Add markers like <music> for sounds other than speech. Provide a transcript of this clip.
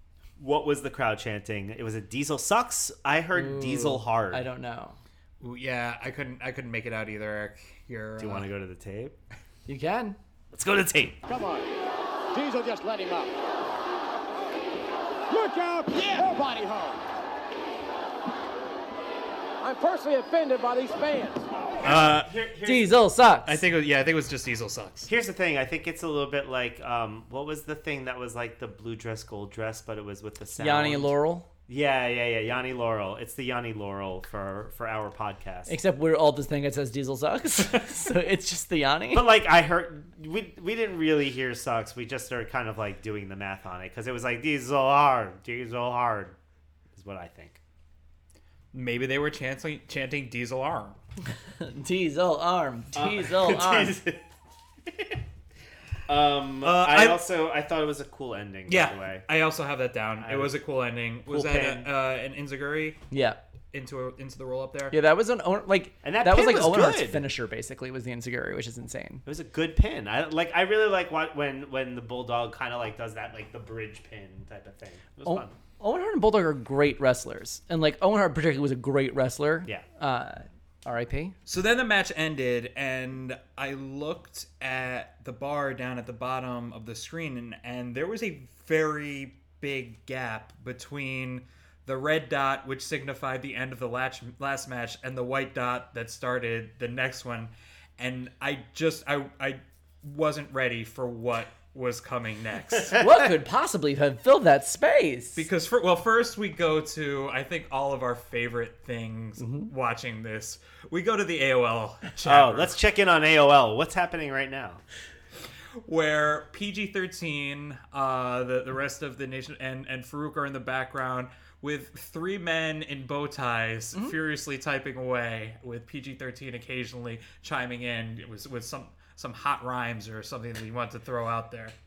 What was the crowd chanting? It was a Diesel sucks. I heard Diesel hard. I don't know. Ooh, yeah, I couldn't. I couldn't make it out either. Eric, you're. uh, Do you want to go to the tape? You can. Let's go to the tape. Come on. Diesel just let him up. Look out! Yeah! Nobody home. I'm personally offended by these fans. Uh, Diesel sucks. I think. It was, yeah, I think it was just Diesel sucks. Here's the thing. I think it's a little bit like um, what was the thing that was like the blue dress, gold dress, but it was with the sound. Yanni Laurel. Yeah, yeah, yeah. Yanni Laurel. It's the Yanni Laurel for for our podcast. Except we're all this thing that says <laughs> Diesel sucks, so it's just the Yanni. but like I heard, we we didn't really hear sucks. We just are kind of like doing the math on it because it was like diesel hard, diesel hard, is what I think. Maybe they were chanting, chanting Diesel arm. Diesel arm. Uh, Diesel <laughs> arm. um, I I, I- also I thought it was a cool ending. By the Yeah, way. I also have that down. it was a cool ending. was that pin. a, uh, an Inzaguri Yeah. into a, into the roll up there? Yeah, that was an Owen- like And that was pin like was Owen Hart's good. finisher basically was the Insiguri, which is insane. It was a good pin. I like. I really like what, when when the bulldog kind of like does that like the bridge pin type of thing. It was O- fun. Owen Hart and Bulldog are great wrestlers, and like Owen Hart particularly was a great wrestler. Yeah. Uh, <laughs> R.I.P. So then the match ended, and I looked at the bar down at the bottom of the screen, and, and there was a very big gap between the red dot, which signified the end of the latch, last match, and the white dot that started the next one. And I just I I wasn't ready for what was coming next. what could possibly have filled that space? Because for, well, first we go to I think all of our favorite things. Watching this, we go to the AOL chat Oh, let's check in on AOL. What's happening right now? where PG thirteen, uh, the the rest of the nation and and Farouk are in the background with three men in bow ties Mm-hmm. furiously typing away with PG thirteen occasionally chiming in. It was with some some hot rhymes or something that he wanted to throw out there.